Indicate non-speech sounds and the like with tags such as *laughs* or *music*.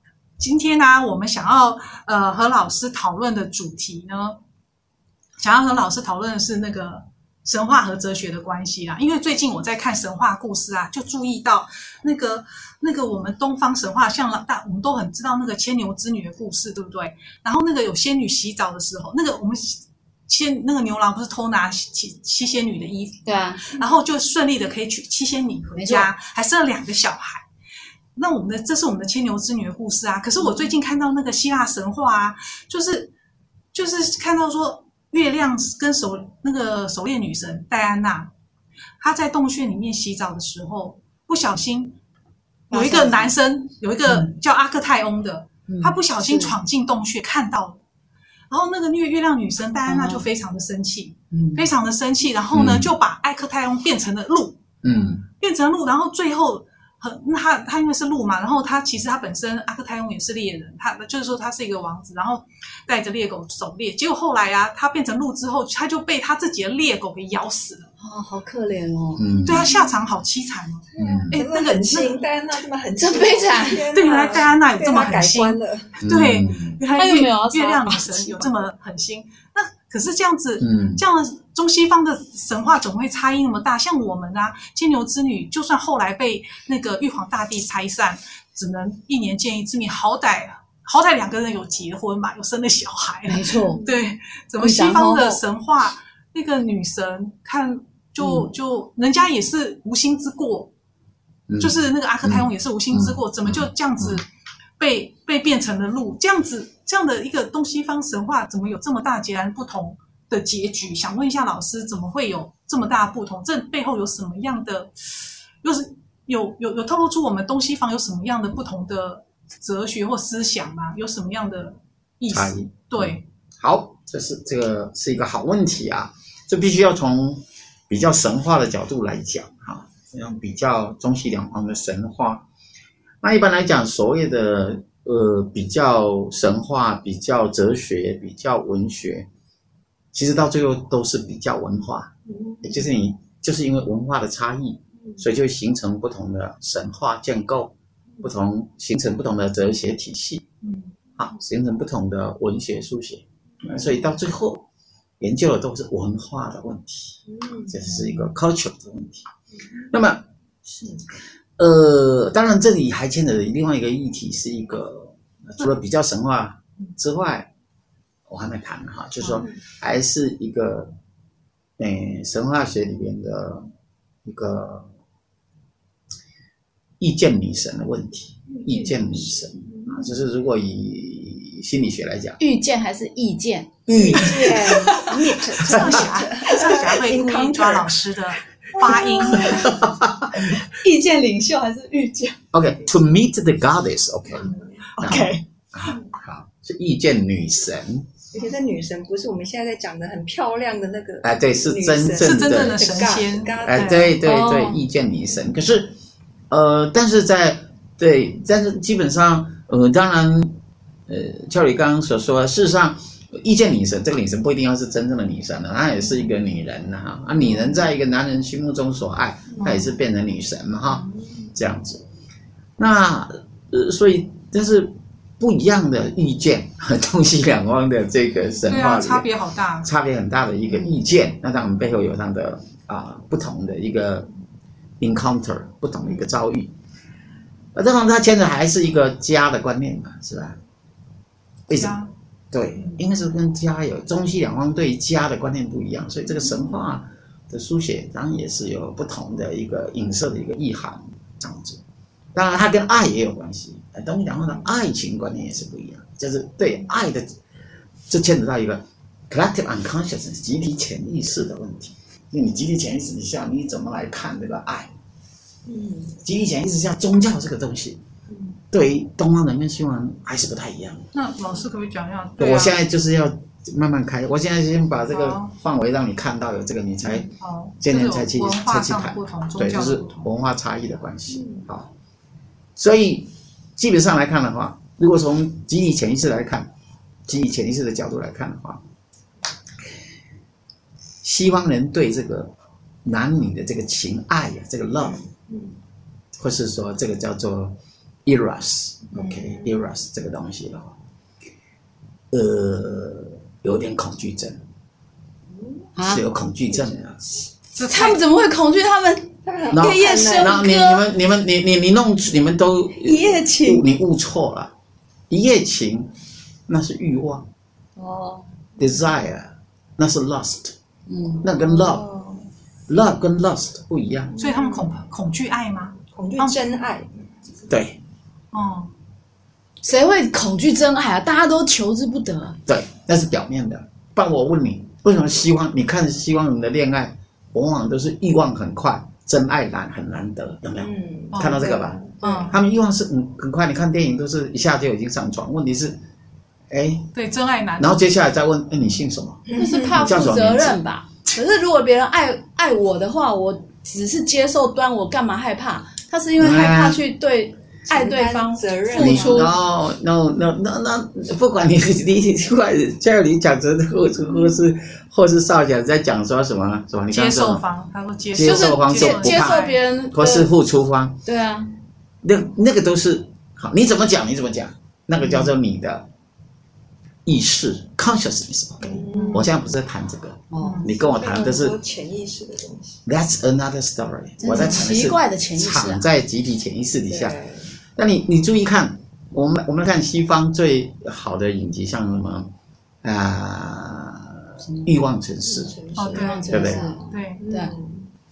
今天呢、我们想要呃和老师讨论的主题呢，想要和老师讨论的是那个神话和哲学的关系啦。因为最近我在看神话故事啊，就注意到那个那个我们东方神话，像大我们都很知道那个牵牛织女的故事，对不对？然后那个有仙女洗澡的时候，那个我们仙那个牛郎不是偷拿七七仙女的衣服，对啊，然后就顺利的可以娶七仙女回家，还生了两个小孩。那我们的这是我们的牵牛织女的故事啊。可是我最近看到那个希腊神话啊，就是就是看到说月亮跟手那个狩猎女神戴安娜，她在洞穴里面洗澡的时候，不小心有一个男生，有一个叫阿克泰翁的，他不小心嗯是闯进洞穴看到了，然后那个月月亮女神戴安娜就嗯非常的生气，嗯，非常的生气，然后呢，嗯就把艾克泰翁变成了鹿，嗯变成鹿，然后最后很那他他因为是鹿嘛，然后他其实他本身艾克泰翁也是猎人，他就是说他是一个王子，然后带着猎狗狩猎，结果后来啊，他变成鹿之后，他就被他自己的猎狗给咬死了，哦，好可怜哦，嗯，对他下场好凄惨哦，嗯，哎，那个狠那心，戴安娜这么狠心，真悲惨天哪对原来戴安娜有这么被他狠改心，观了，嗯，对嗯，原来他有月没有要杀月亮女八神戒有这么狠心，那可是这样子，嗯，这样中西方的神话总会差异那么大，像我们啊，牵牛织女，就算后来被那个玉皇大帝拆散，只能一年见一次面，好歹好歹两个人有结婚嘛，有生了小孩 *laughs* 啊没错，对，怎么西方的神话那个女神看就就人家也是无心之过，嗯就是那个阿克泰翁也是无心之过，怎么就这样子被、被变成了鹿？这样子这样的一个东西方神话，怎么有这么大截然不同的结局？想问一下老师，怎么会有这么大的不同？这背后有什么样的？又是有有有透露出我们东西方有什么样的不同的哲学或思想吗？有什么样的意差思异？对，嗯好，这是这个是一个好问题啊，这必须要从比较神话的角度来讲哈，用比较中西两方的神话。那一般来讲，所谓的呃比较神话、比较哲学、比较文学，其实到最后都是比较文化，也就是你就是因为文化的差异，所以就形成不同的神话建构，不同形成不同的哲学体系。嗯啊，形成不同的文学书写，呃所以到最后研究的都是文化的问题，嗯，这是一个 culture 的问题。那么，呃，当然这里还牵扯另外一个议题，是一个除了比较神话之外，我还没谈哈，就是说还是一个，诶、神话学里边的一个意见女神的问题，意见女神。啊，嗯就是如果以心理学来讲，遇见还是意见？嗯遇见 meet 少侠少侠会故意抓老师的发 *laughs* 音，意见领袖还是遇见 OK to meet the goddess，OK，、啊？OK，好，是遇见女神，而且这女神不是我们现在在讲的很漂亮的那个，哎、对，是女真是正的，神真正的神仙。刚哎、刚对对哦对，遇见女神。可是，呃，但是在对，但是基本上，呃，当然，呃，俏宇刚刚所说，事实上，遇见女神这个女神不一定要是真正的女神了、她也是一个女人呐、哈啊，女人在一个男人心目中所爱，嗯她也是变成女神嘛哈，这样子。那呃，所以但是不一样的意见 *laughs* 和东西两方的这个神对话啊，里差别好大。差别很大的一个意见，那当然背后有它的啊、不同的一个 encounter，不同的一个遭遇。那当然，它牵扯还是一个家的观念嘛，是吧？为什么？啊对，应该是跟家有中西两方对家的观念不一样，所以这个神话的书写当然也是有不同的一个影射的一个意涵这样子。当然，它跟爱也有关系，呃东西两方的爱情观念也是不一样，就是对爱的，这牵扯到一个 collective unconsciousness 集体潜意识的问题。就你集体潜意识底下，你怎么来看这个爱？嗯，集体潜意识下，宗教这个东西嗯，对于东方人跟西方人还是不太一样的。那老师可不可以讲一下？对啊我现在就是要慢慢开，我现在先把这个好范围让你看到有这个，你才好，今这天有才去哦文才化去上的谈不同，宗嗯对，教就的是不同。文化差异的关系。好，所以基本上来看的话，如果从集体潜意识来看，集体潜意识的角度来看的话，西方人对这个男女的这个情爱呀、这个 love，嗯或是说这个叫做嗯 eros，OK，eros、这个东西的话，呃，有点恐惧症，啊是有恐惧症的。这他太们怎么会恐惧？他们但很然后夜夜深深然后你你们你们你你你弄你们都一夜情你误错了，一夜情那是欲望哦， desire，那是 lust，嗯，那跟 love、love 跟 lust 不一样。所以他们恐恐惧爱吗？恐惧真爱，对哦、谁会恐惧真爱啊？大家都求之不得，对，那是表面的。不然我问你，为什么西方你看西方人的恋爱，往往都是欲望很快，真爱难很难得，有没有？嗯，哦看到这个吧？嗯，他们欲望是很很快，你看电影都是一下就已经上床。问题是，哎，对，真爱难。然后接下来再问，哎，你姓什么？对，那是怕负责任吧？嗯可是如果别人爱爱我的话，我只是接受端，我干嘛害怕？他是因为害怕去对爱对方承担责任付你哦出， no no no no no，不管你你不管教你讲成或是或是或是少讲在讲说什么什么，你刚接刚说什受么方，他说接接就受是受方接就不接怕受别人的，或是付出方，对啊，那那个都是好，你怎么讲你怎么讲，那个叫做你的意识 consciousness。OK，嗯我现在不是在谈这个，哦，你跟我谈的是很多潜意识的东西， that's another story，真我在的谈奇的是怪的潜意识啊藏，在集体潜意识底下。对那你你注意看，我们我们看西方最好的影集，像什么啊、什么欲望城市》，哦对望对不对城市对啊嗯